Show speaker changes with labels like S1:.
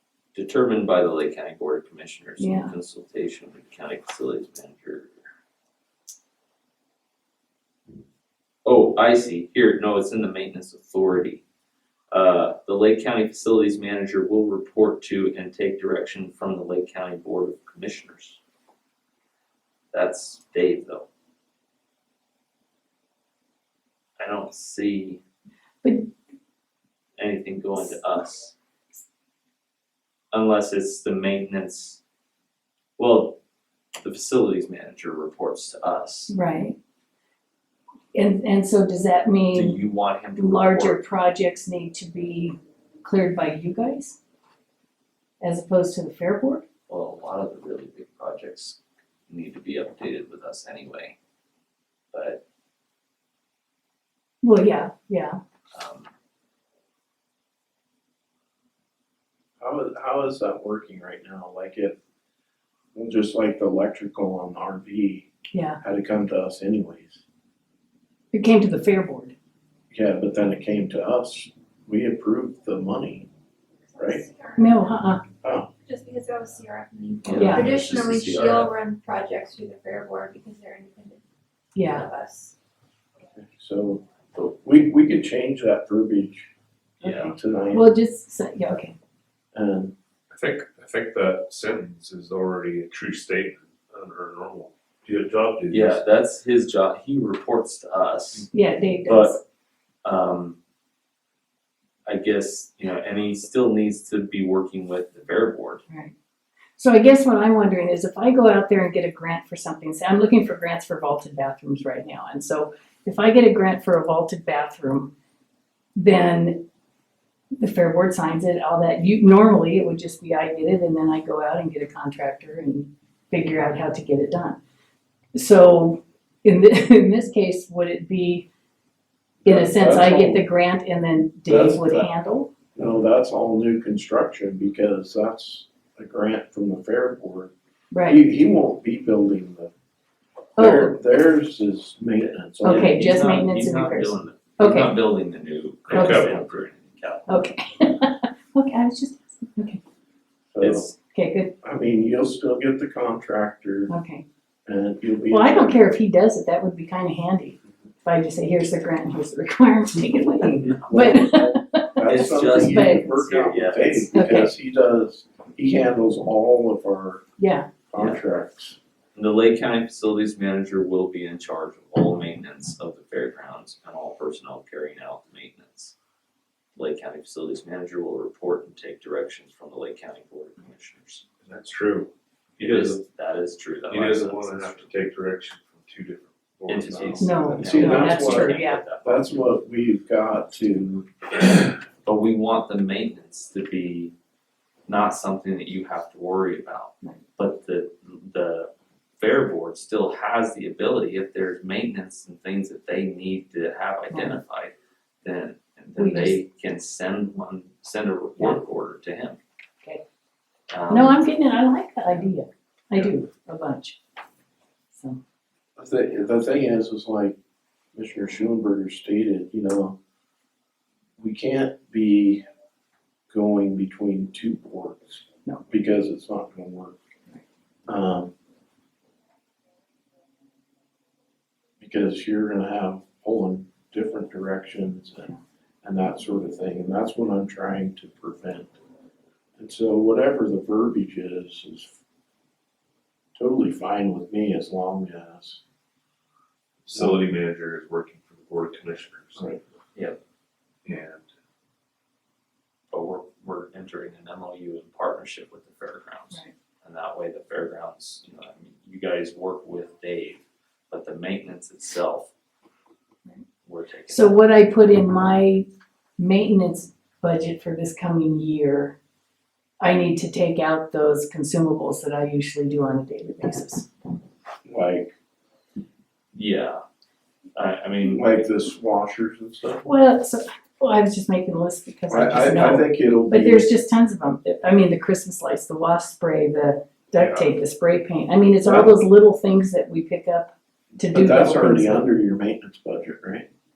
S1: determined by the Lake County Board of Commissioners in
S2: Yeah.
S1: consultation with County Facilities Manager. Oh, I see, here, no, it's in the maintenance authority. Uh, the Lake County Facilities Manager will report to and take direction from the Lake County Board of Commissioners. That's Dave though. I don't see.
S2: But-
S1: Anything going to us. Unless it's the maintenance, well, the facilities manager reports to us.
S2: Right. And, and so does that
S1: Do
S2: mean
S1: you want him to report?
S2: Mm. larger projects need to be cleared by you guys? As opposed to the fair board?
S1: Well, a lot of the really big projects need to be updated with us anyway. But,
S2: Well, yeah, yeah,
S1: um,
S3: How is, how is that working right now? Like if, well, just like the electrical on the RV
S2: yeah.
S3: had to come to us anyways.
S2: It came to the fair board.
S3: Yeah, but then it came to us, we approved the money, right?
S2: No, uh-uh,
S4: Just because that was CRF means.
S2: Yeah.
S1: it's just a
S4: Traditionally,
S1: CRF.
S4: she'll run projects through the fair board because they're independent
S2: yeah.
S4: of us.
S3: So we, we could change that verbiage
S1: Yeah.
S3: tonight
S2: Well, just, so- yeah, okay.
S3: and
S5: I think, I think that sentence is already a true statement under normal, do a job duties.
S1: yeah, that's his job, he reports to us.
S2: Yeah, Dave does.
S1: But, um, I guess, you know, and he still needs to be working with the fair board.
S2: So I guess what I'm wondering is if I go out there and get a grant for something, say I'm looking for grants for vaulted bathrooms right now. And so if I get a grant for a vaulted bathroom, then the fair board signs it, all that. You, normally it would just be I get it and then I go out and get a contractor and figure out how to get it done. So in thi- in this case, would it be, in a
S3: That-
S2: sense, I
S3: that's
S2: get
S3: all-
S2: the grant and then
S3: That's-
S2: Dave would
S3: that-
S2: handle?
S3: you know, that's all new construction because that's a grant from the fair board.
S2: Right,
S3: He, he won't be building the,
S2: oh,
S3: their, theirs is maintenance. only.
S2: Okay,
S1: He's
S2: just
S1: not-
S2: maintenance and repairs.
S1: He's not building, the- he's
S2: Okay.
S1: not building the new.
S5: Okay.
S1: capital improvement. Yeah.
S2: okay. Okay, I was just, okay,
S3: So,
S1: It's,
S2: okay, good.
S3: I mean, you'll still get the contractor.
S2: Okay,
S3: And you'll be.
S2: well, I don't care if he does it, that would be kinda handy, if I just say, here's the grant, here's the requirements, take it away. But,
S3: That's
S1: It's
S3: something
S2: just-
S3: you can work out
S1: Yeah,
S3: with Dave,
S2: okay.
S3: because he does, he handles all of our
S2: yeah,
S3: contracts.
S1: the Lake County Facilities Manager will be in charge of all maintenance of the fairgrounds and all personnel carrying out the maintenance. Lake County Facilities Manager will report and take directions from the Lake County Board of Commissioners.
S5: That's true. He
S1: It is,
S5: doesn't,
S1: that is true. That
S5: he
S1: last
S5: doesn't
S1: sentence
S5: wanna
S1: is
S5: have
S1: true.
S5: to take direction from two different boards now.
S1: entities.
S2: No,
S1: Yeah.
S3: See,
S2: no, that's
S3: that's
S2: true,
S3: why,
S2: yeah,
S3: that's what we've got to,
S1: But we want the maintenance to be not something that you have to worry about.
S2: Right.
S1: But the, the fair board still has the ability, if there's maintenance and things that they need to have identified, then,
S2: We
S1: then they can send one, send a work order to him.
S2: Okay.
S1: Um,
S2: no, I'm getting it, I like the idea, I do, a bunch. So,
S3: the, thi- the thing is, is like Mr. Schulenberger stated, you know, we can't be going between two boards.
S2: No.
S3: Because it's not gonna work. Um. Because you're gonna have pulling different directions and, and that sort of thing, and that's what I'm trying to prevent. And so whatever the verbiage is, is totally fine with me as long as,
S5: Facility manager is working for the board of commissioners.
S3: Right.
S1: Yep.
S5: And
S1: But we're, we're entering an MOU in partnership with the fairgrounds.
S2: Right.
S1: And that way the fairgrounds, you know, I mean, you guys work with Dave, but the maintenance itself,
S2: Right.
S1: we're taking.
S2: so what I put in my maintenance budget for this coming year, I need to take out those consumables that I usually do on a daily basis.
S3: like,
S1: Yeah, I, I mean,
S3: like the washers and stuff.
S2: Well, so, well, I was just making a list because
S3: I,
S2: I just know.
S3: I, I think it'll
S2: But
S3: be,
S2: there's just tons of them. I mean, the Christmas lights, the wasp spray, the duct tape, the spray paint. I mean, it's all those little things that we pick up to do.
S3: but that's
S2: little things.
S3: already under your maintenance budget, right?